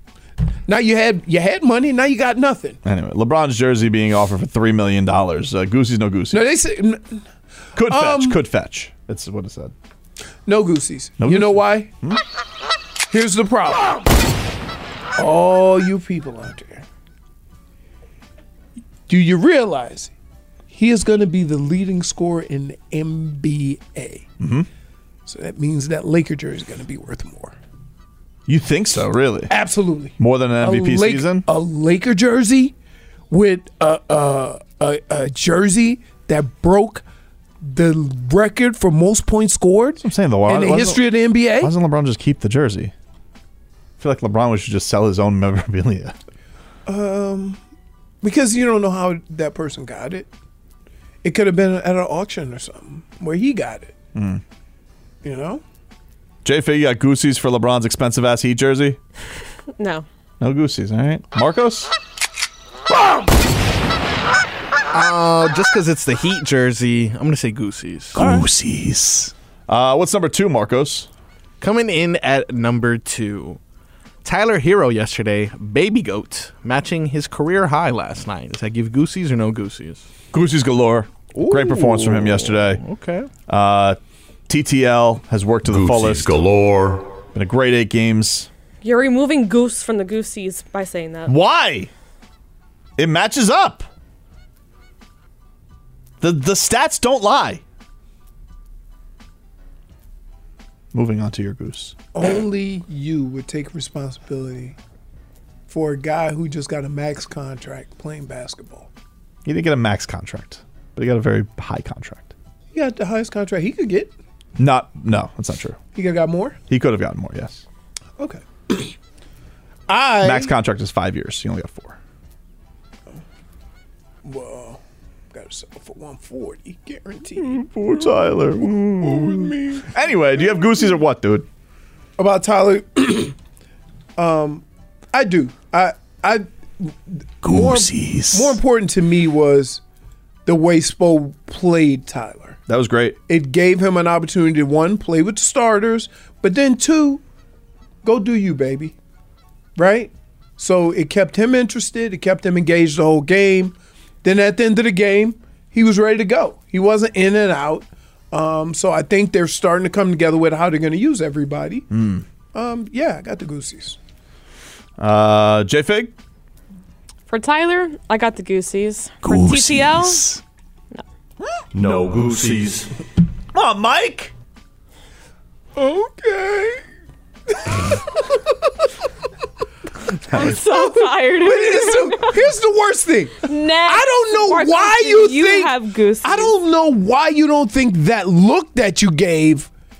Now you had you had money. Now you got nothing. Anyway, LeBron's jersey being offered for three million dollars. Uh, Goosey's no goosey. No, they said could um, fetch. Could fetch. That's what it said. No goosies. you know goosies. Hmm? why? Here's the problem. All you people out there, do you realize he is going to be the leading scorer in the NBA? Mm-hmm. So that means that Laker jersey is going to be worth more. You think so? Really? Absolutely. More than an A MVP Lake- season? A Laker jersey with a, a, a, a jersey that broke the record for most points scored I'm saying though. Why, in the why doesn't- history of the NBA. why doesn't LeBron just keep the jersey? I feel like LeBron should just sell his own memorabilia. because you don't know how that person got it. It could have been at an auction or something where he got it. You know? J Fig, you got Goosey's for LeBron's expensive ass Heat jersey? No. No Goosey's, all right. Marcos? Uh, just because it's the Heat jersey, I'm gonna say Goosey's. Goosey's. Uh, what's number two, Marcos? Coming in at number two, Tyler Hero yesterday, baby goat, matching his career high last night. Does that give Goosey's or no Goosey's? Goosey's galore. Great performance from him yesterday. Okay. Uh, TTL has worked to the fullest. galore. Been a great eight games. You're removing goose from the gooseies by saying that. Why? It matches up. The the stats don't lie. Moving on to your goose. Only you would take responsibility for a guy who just got a max contract playing basketball. He didn't get a max contract, but he got a very high contract. He got the highest contract he could get. Not no, that's not true. He could have got more. He could have gotten more, yes. Okay. I Max contract is five years. He only got four. Whoa. Got himself for 140, guaranteed. Poor Tyler. Anyway, do you have goosies or what, dude? About Tyler, um, I do. I I more, more important to me was the way Spo played Tyler. That was great. It gave him an opportunity to one play with the starters, but then two, go do you, baby, right? So it kept him interested. It kept him engaged the whole game. Then at the end of the game, he was ready to go. He wasn't in and out. Um, so I think they're starting to come together with how they're going to use everybody. Um, yeah, I got the Goosies. Uh, J Fig? For Tyler, I got the gooseies. For TTL, No goosies. Come on, Mike. Okay. I'm so tired. Here's the, here's the worst thing. Next, I don't know Marcus, why you you think- have goosies. I don't know why you don't think that look that you gave